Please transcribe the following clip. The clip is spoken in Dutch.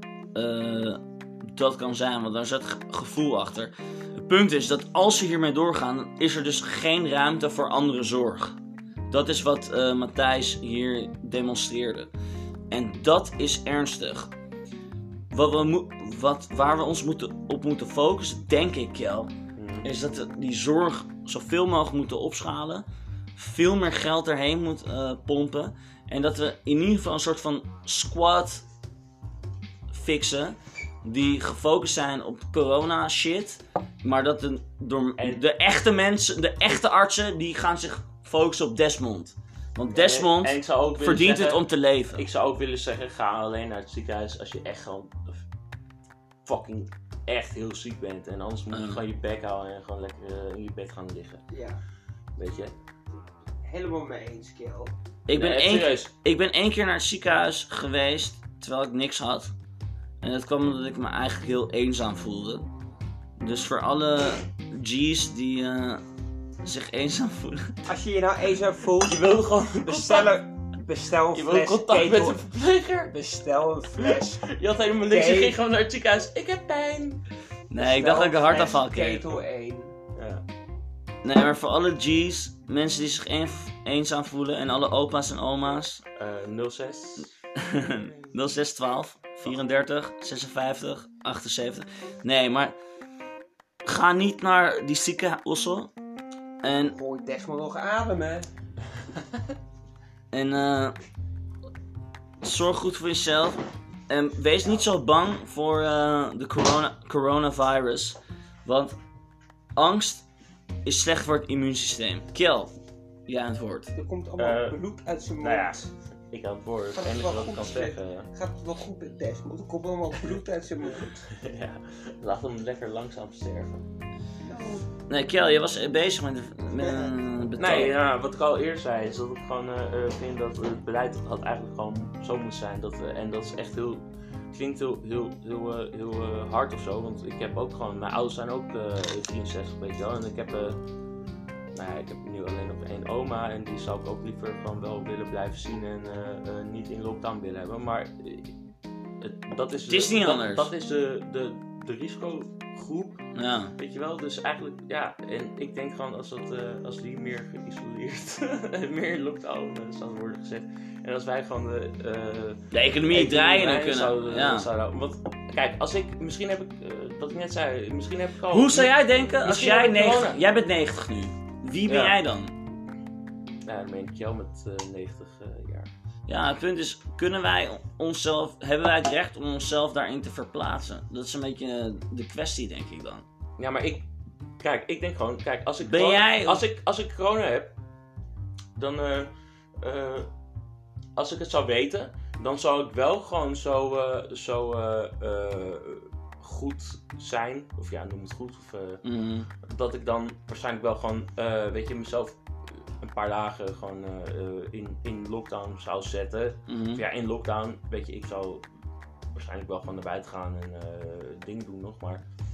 eh, dat kan zijn, want daar zit ge- gevoel achter. Het punt is dat als ze hiermee doorgaan, dan is er dus geen ruimte voor andere zorg. Dat is wat eh, Matthijs hier demonstreerde. En dat is ernstig. Wat we moe- wat, waar we ons moeten, op moeten focussen, denk ik, Kel, Mm. is dat we die zorg zoveel mogelijk moeten opschalen. Veel meer geld erheen moet eh, pompen. En dat we in ieder geval een soort van squad fixen. Die gefocust zijn op corona shit. Maar dat de, door, En- de echte mensen, de echte artsen, die gaan zich focussen op Desmond. Want Desmond En ik zou ook willen verdient zeggen- het om te leven. Ik zou ook willen zeggen, ga alleen naar het ziekenhuis als je echt gewoon fucking echt heel ziek bent. En anders moet je Ja. gewoon je bek houden en gewoon lekker eh, in je bed gaan liggen. Ja, Weet je? helemaal mee eens, Kel. Ik ben Nee, één serieus. Ik ben één keer naar het ziekenhuis geweest terwijl ik niks had. En dat kwam omdat ik me eigenlijk heel eenzaam voelde. Dus voor alle G's die eh, zich eenzaam voelen. Als je je nou eens zo voelt, Je wil gewoon bestel, bestel een Je wil fles contact met ketel- een verpleger. Bestel een fles. Je had helemaal niks. Je Nee. ging gewoon naar het ziekenhuis. Ik heb pijn. Nee, ik dacht dat ik een hartafval afval kreeg. Ketel 1. Ja. Nee, maar voor alle G's, mensen die zich een- eenzaam voelen en alle opa's en oma's. Eh 06. 06 12 34 56 78. Nee, maar ga niet naar die ziekenhuizen. En Hoor Desmond nog ademen? En eh, zorg goed voor jezelf. En wees niet zo bang voor eh, de corona coronavirus. Want angst is slecht voor het immuunsysteem. Kel, jij aan het woord. Er komt allemaal Eh, bloed uit zijn mond. nou ja. Ik had het woord. Het Gaat het enige wel wat ik goed kan met je? zeggen. Gaat het wel goed met Desmond? Er komt allemaal bloed uit zijn Nou, mond. ja. Laat hem lekker langzaam sterven. Nou, Nee, Kel, je was eh, bezig met, een- met een betoog. Nee, eh, ja, wat ik al eerder zei is dat ik gewoon eh, eh, vind dat het beleid had eigenlijk gewoon zo moet zijn. Dat, eh, en dat is echt heel, klinkt heel, heel, heel, eh, heel eh, hard of zo. Want ik heb ook gewoon, mijn ouders zijn ook eh 63, weet je wel. En ik heb, eh, nou ja, ik heb nu alleen nog één oma. En die zou ik ook liever gewoon wel willen blijven zien en eh, eh, niet in lockdown willen hebben. Maar eh, het, dat is... Het is de- niet dat- anders. Dat is de, de, de risicogroep Ja. Weet je wel, dus eigenlijk, ja, en ik denk gewoon als, dat, eh, als die meer geïsoleerd, en meer in lockdown eh, zouden worden gezet. En als wij gewoon de eh, De economie draaien economie kunnen. Zouden, eh, ja. zouden- want kijk, als ik, misschien heb ik, eh, dat ik net zei, misschien heb ik al... Hoe zou jij denken als Misschien jij heb ik 90... corona. Jij bent 90 nu. Wie ben Ja. jij dan? Nou, dan ben ik jou met eh, 90 eh, jaar. Ja, het punt is, kunnen wij onszelf, hebben wij het recht om onszelf daarin te verplaatsen? Dat is een beetje eh, de kwestie, denk ik dan. Ja, maar ik. Kijk, ik denk gewoon. Kijk, als ik. Ben corona, jij- Als ik, als ik corona heb. Dan. eh, eh, als ik het zou weten. Dan zou ik wel gewoon zo. eh, zo eh, eh, goed zijn. Of ja, noem het goed. Of, eh, Mhm. dat ik dan waarschijnlijk wel gewoon. eh, weet je, mezelf. Een paar dagen gewoon eh, eh, in, in lockdown zou zetten. mhm. Ja, in lockdown, weet je, ik zou waarschijnlijk wel gewoon naar buiten gaan en eh dingen doen nog, maar